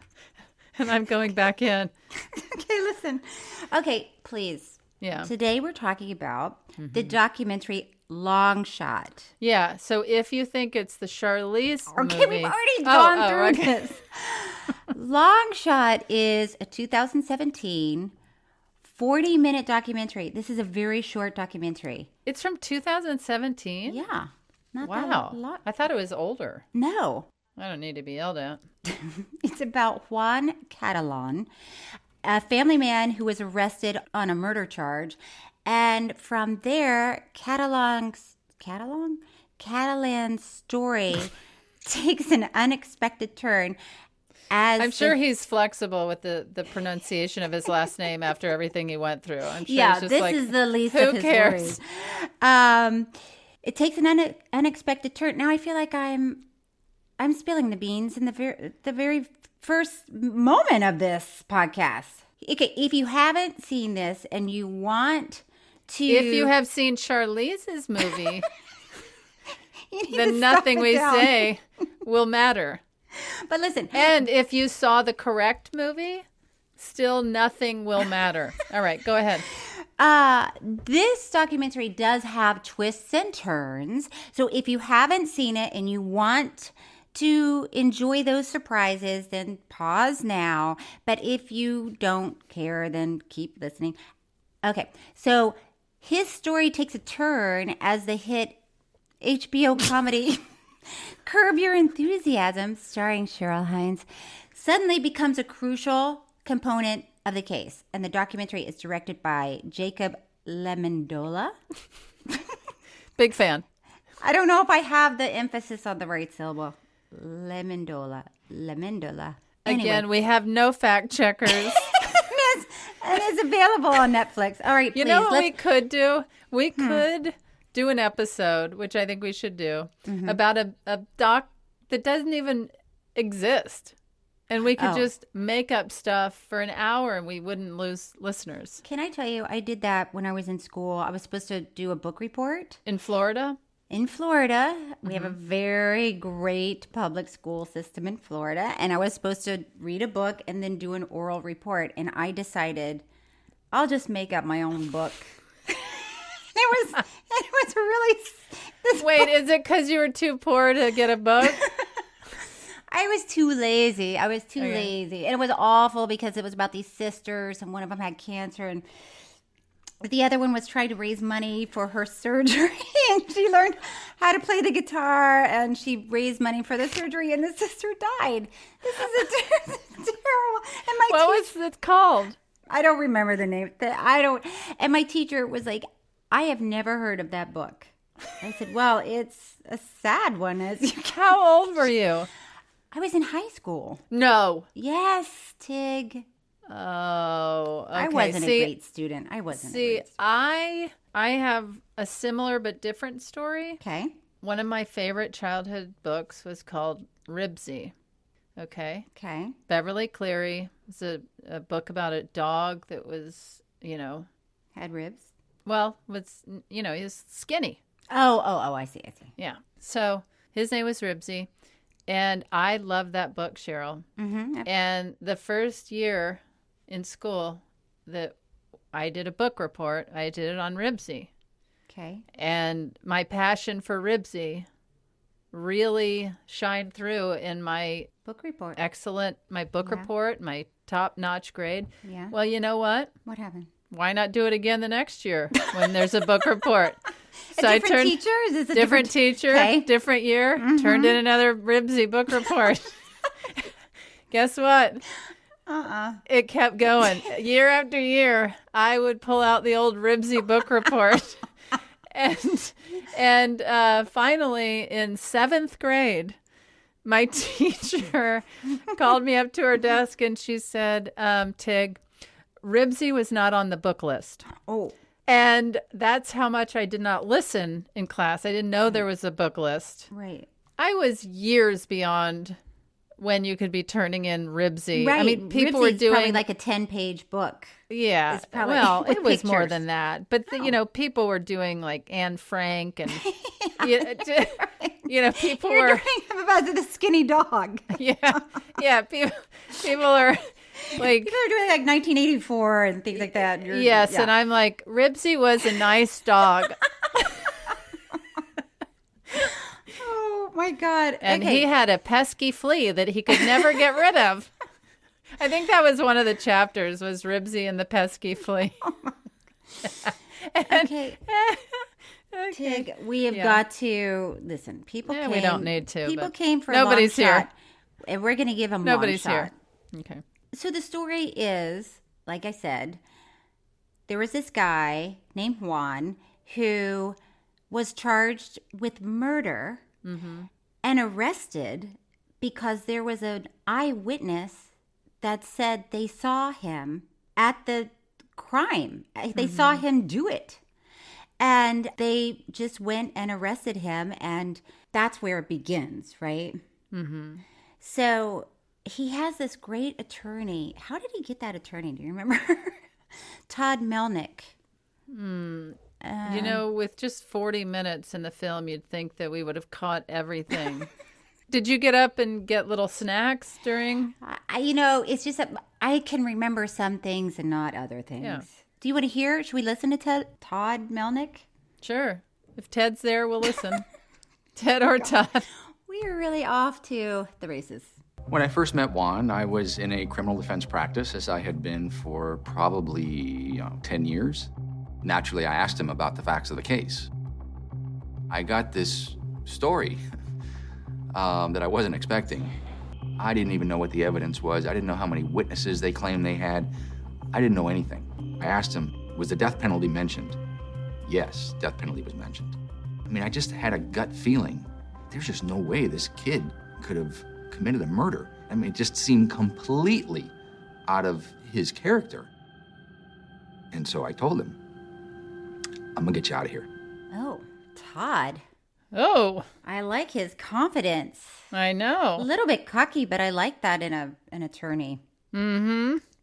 and I'm going back in. okay, listen. Okay, please. Yeah, Mm-hmm. Today we're talking about the documentary Long Shot. yeah. So if you think it's the Charlize Okay, movie, we've already Oh, gone oh, through okay. this. Long Shot is a 2017 40 minute documentary. This is a very short documentary. It's from 2017. Yeah. Not Wow. That long. I thought it was older. No. I don't need to be yelled at. It's about Juan Catalan, a family man who was arrested on a murder charge. And from there, Catalan's Catalan Catalan's story takes an unexpected turn as I'm sure the- he's flexible with the, the pronunciation of his last name after everything he went through. I'm sure yeah, he's just this like, is the least who of his cares? worries. Um, it takes an une- unexpected turn. Now I feel like I'm, I'm spilling the beans in the ver- the very first moment of this podcast. Okay, if you haven't seen this and you want to, If you have seen Charlize's movie, you need to then stop nothing it we down. say will matter. But listen, And if you saw the correct movie, still nothing will matter. All right, go ahead. Uh, this documentary does have twists and turns. So if you haven't seen it and you want to enjoy those surprises, then pause now. But if you don't care, then keep listening. Okay, so his story takes a turn as the hit HBO comedy Curb Your Enthusiasm, starring Cheryl Hines, suddenly becomes a crucial component of the case. And the documentary is directed by Jacob Lemondola. Big fan. I don't know if I have the emphasis on the right syllable. Lemondola. Lemondola. Anyway. Again, we have no fact checkers. and it's available on Netflix. All right, You please, know what let's- Hmm. we could do? We could do an episode, which I think we should do, Mm-hmm. about a, a doc that doesn't even exist. And we could Oh. just make up stuff for an hour and we wouldn't lose listeners. Can I tell you, I did that when I was in school. I was supposed to do a book report In Florida? in Florida. We have a very great public school system in Florida. And I was supposed to read a book and then do an oral report. And I decided I'll just make up my own book. it was, it was really, this Wait, is it because you were too poor to get a book? I was too lazy. I was too Oh, lazy. And it was awful because it was about these sisters, and one of them had cancer, and the other one was trying to raise money for her surgery. and she learned how to play the guitar, and she raised money for the surgery, and the sister died. This is a ter- terrible. And my what teacher- was it called? I don't remember the name. The- I don't. And my teacher was like, I have never heard of that book. I said, Well, it's a sad one. As you can. How old were you? I was in high school. No. Yes, Tig. Oh, okay. I wasn't See, a great student. I wasn't. a See, great I I have a similar but different story. student. One of my favorite childhood books was called Ribsy. Okay. Okay. Okay. Beverly Cleary. It's a, a book about a dog that was, you know, Had ribs. well, was, you know, he was skinny. Oh, oh, oh! I see. I see. Yeah. So his name was Ribsy. And I loved that book, Cheryl. Mm-hmm. And the first year in school that I did a book report, I did it on Ribsy. Okay. and my passion for Ribsy really shined through in my Book report. Uh, excellent my book report, my top notch grade. Yeah. Well, you know what? What happened? Why not do it again the next year when there's a book report? So a I different turned teacher? Is this a different, different teacher, Okay. Mm-hmm. different year, turned in another Ribsy book report. Guess what? Uh-uh. It kept going. year after year, I would pull out the old Ribsy book report. and and uh, finally, in seventh grade, my teacher called me up to her desk and she said, um, Tig, Ribsy was not on the book list. Oh. And that's how much I did not listen in class. I didn't know Hmm. there was a book list. Right. I was years beyond when you could be turning in Ribsy. Right. I mean, people were Ribsy's probably doing like a ten-page book. yeah. It's probably- well, with it was more pictures. Oh. than that. But, the, you know, people were doing like Anne Frank and, you, you know, people You're were, doing about the skinny dog. yeah, yeah, people, people are like, People are doing like 1984 and things like that. You're- yes. yeah. And I'm like, Ribsy was a nice dog. Oh my god. And okay. he had a pesky flea that he could never get rid of. I think that was one of the chapters was Ribsy and the pesky flea. okay. Tig, we have got to listen. People, Yeah, came, we don't need to, People but came for nobody's a long here. shot, and we're going to give them Nobody's long shot. here. Okay. So the story is, like I said, there was this guy named Juan who was charged with murder and arrested because there was an eyewitness that said they saw him at the crime. They saw him do it. And they just went and arrested him. And that's where it begins, right? So he has this great attorney. How did he get that attorney? Do you remember? Todd Melnick. You know, Um. with just 40 minutes in the film, you'd think that we would have caught everything. Did you get up and get little snacks during? I, I- you know, it's just that I can remember some things and not other things. Do you want to hear? Should we listen to Ted, Todd Melnick? Sure. If Ted's there, we'll Oh listen. Ted or Todd. We are really off to the races. When I first met Juan, I was in a criminal defense practice, as I had been for probably you know, 10 years. Naturally, I asked him about the facts of the case. I got this story um, that I wasn't expecting. I didn't even know what the evidence was. I didn't know how many witnesses they claimed they had. I didn't know anything. I asked him, was the death penalty mentioned? Yes, death penalty was mentioned. I mean, I just had a gut feeling. There's just no way this kid could have committed a murder. I mean, it just seemed completely out of his character. And so I told him, I'm gonna get you out of here. Oh, Todd. Oh, I like his confidence. I A know. little bit cocky, but I like that in a an attorney. Mm-hmm.